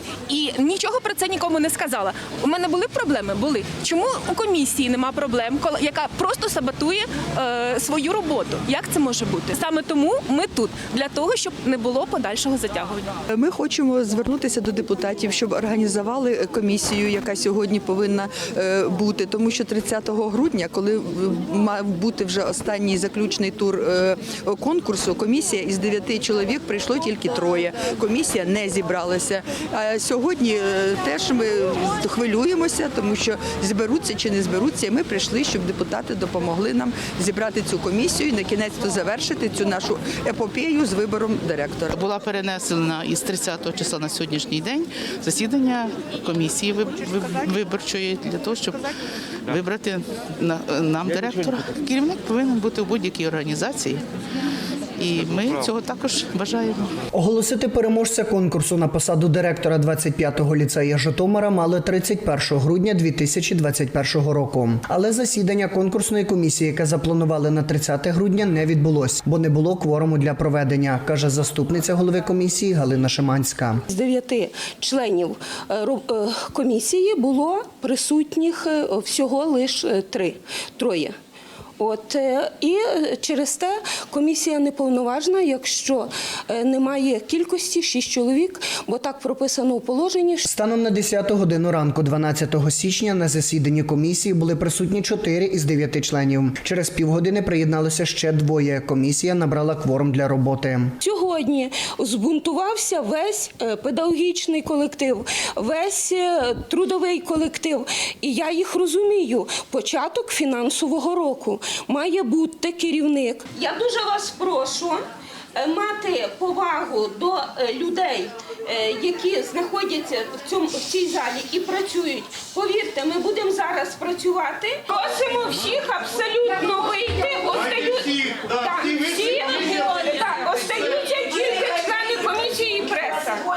і нічого про це нікому не сказала. У мене були проблеми? Були. Чому у комісії нема проблем, яка просто саботує е, свою роботу? Як це може бути? Саме тому ми тут для того, щоб не було подальшого затягування. Ми хочемо звернутися до депутатів, щоб організували комісію, яка сьогодні повинна е, бути, тому що 30 грудня, коли мав бути вже останній заключний тур е, конкурсу, комісія із 9 чоловік прийшло тільки троє. Комісія не зібралася. Сьогодні е, теж ми хвилюємося, тому що зберуться чи не зберуться. І Ми прийшли, щоб депутати допомогли нам зібрати цю комісію і на кінець то завершити цю нашу епопею з вибором директора. Була перенесена із 30 числа на сьогоднішній день засідання комісії виб- виб- виборчої для того, щоб вибрати на- нам директора. Керівник повинен бути у будь-якій організації, і ми цього також бажаємо. Оголосити переможця конкурсу на посаду директора 25-го ліцею Житомира мали 31 грудня 2021 року. Але засідання конкурсної комісії, яке запланували на 30 грудня, не відбулось, бо не було кворуму для проведення, каже заступниця голови комісії Галина Шиманська. З дев'яти членів е, е, комісії було присутніх е, всього лише три троє. От е, і через те комісія неповноважна, якщо е, немає кількості шість чоловік, бо так прописано у положенні. Станом на 10 годину ранку, 12 січня, на засіданні комісії були присутні 4 із 9 членів. Через півгодини приєдналося ще двоє. Комісія набрала кворум для роботи. Сьогодні збунтувався весь е, педагогічний колектив, весь е, трудовий колектив. І я їх розумію. Початок фінансового року має бути керівник. Я дуже вас прошу. е, Мати повагу до людей, які знаходяться в цьому в цій залі і працюють. Повірте, ми будемо зараз працювати. Просимо всіх абсолютно вийти. Остаю... Так, всі так, остаються тільки члени комісії і преса.